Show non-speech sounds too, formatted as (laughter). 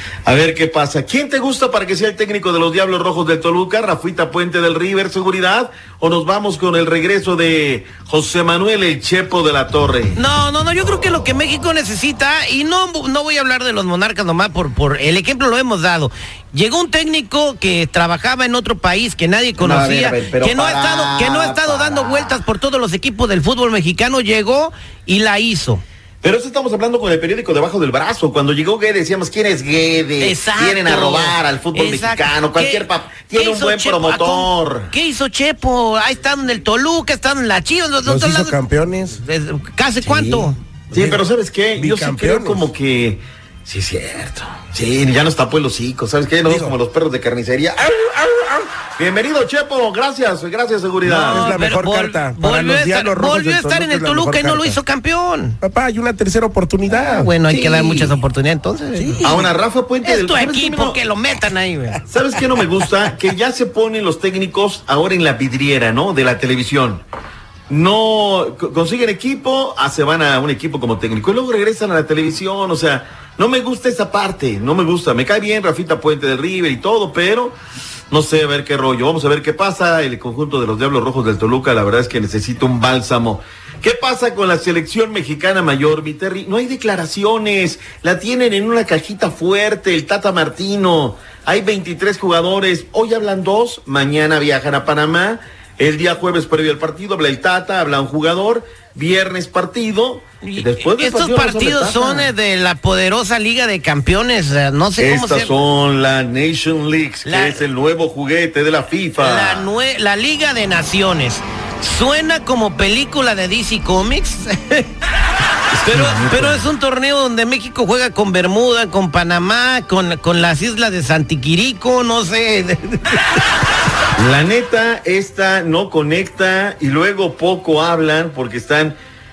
A ver qué pasa. ¿Quién te gusta para que sea el técnico de los Diablos Rojos del Toluca? Rafuita Puente del River Seguridad. ¿O nos vamos con el regreso de José Manuel El Chepo de la Torre? No, no, no. Yo creo que lo que México necesita, y no, no voy a hablar de los monarcas nomás por, por el ejemplo lo hemos dado. Llegó un técnico que trabajaba en otro país que nadie conocía, ver, que no ha estado, que no ha estado para. dando vueltas por todos los equipos del fútbol mexicano, llegó y la hizo. Pero eso estamos hablando con el periódico debajo del brazo. Cuando llegó Guede decíamos, ¿quién es Guede? Exacto. Vienen a robar al fútbol Exacto. mexicano. Cualquier ¿Qué- pap qué Tiene un buen Chepo? promotor. ¿Qué hizo Chepo? Ha estado en el Toluca, estado en la Chivas. Los, Los hizo campeones. Desde- ¿Casi cuánto? Sí, pero ¿sabes qué? Yo sí creo como que... Sí, es cierto. Sí, ya nos tapó el hocico. ¿Sabes qué? Nos como los perros de carnicería. ¡Au, au, au! Bienvenido, Chepo. Gracias, gracias, seguridad. No, es la mejor carta. Para Volvió, los a estar, volvió a estar en el Toluca y no lo hizo campeón. Papá, hay una tercera oportunidad. Ah, bueno, hay Sí. que dar muchas oportunidades entonces. Ahora, Rafa Puente Es del tu ¿sabes qué equipo, no- que lo metan ahí, güey. ¿Sabes qué no me gusta? Que ya se ponen los técnicos ahora en la vidriera, ¿no? De la televisión. No co- consiguen equipo, ah, se van a un equipo como técnico y luego regresan a la televisión. O sea, no me gusta esa parte, no me gusta. Me cae bien Rafita Puente del River y todo, pero no sé a ver qué rollo. Vamos a ver qué pasa. El conjunto de los Diablos Rojos del Toluca, la verdad es que necesita un bálsamo. ¿Qué pasa con la selección mexicana mayor, mi Terry? No hay declaraciones, la tienen en una cajita fuerte, el Tata Martino. Hay 23 jugadores, hoy hablan dos, mañana viajan a Panamá. El día jueves previo al partido habla el Tata, habla un jugador, viernes partido. Y después del Estos partido partidos son eh, de la poderosa Liga de Campeones. No sé cómo Estas se son la Nation Leagues, La- que es el nuevo juguete de la FIFA. La, nue- la Liga de Naciones. Suena como película de DC Comics. (laughs) pero, pero es un torneo donde México juega con Bermuda, con Panamá, con, con las islas de Santiquirico, no sé. (laughs) La neta, esta no conecta y luego poco hablan porque están.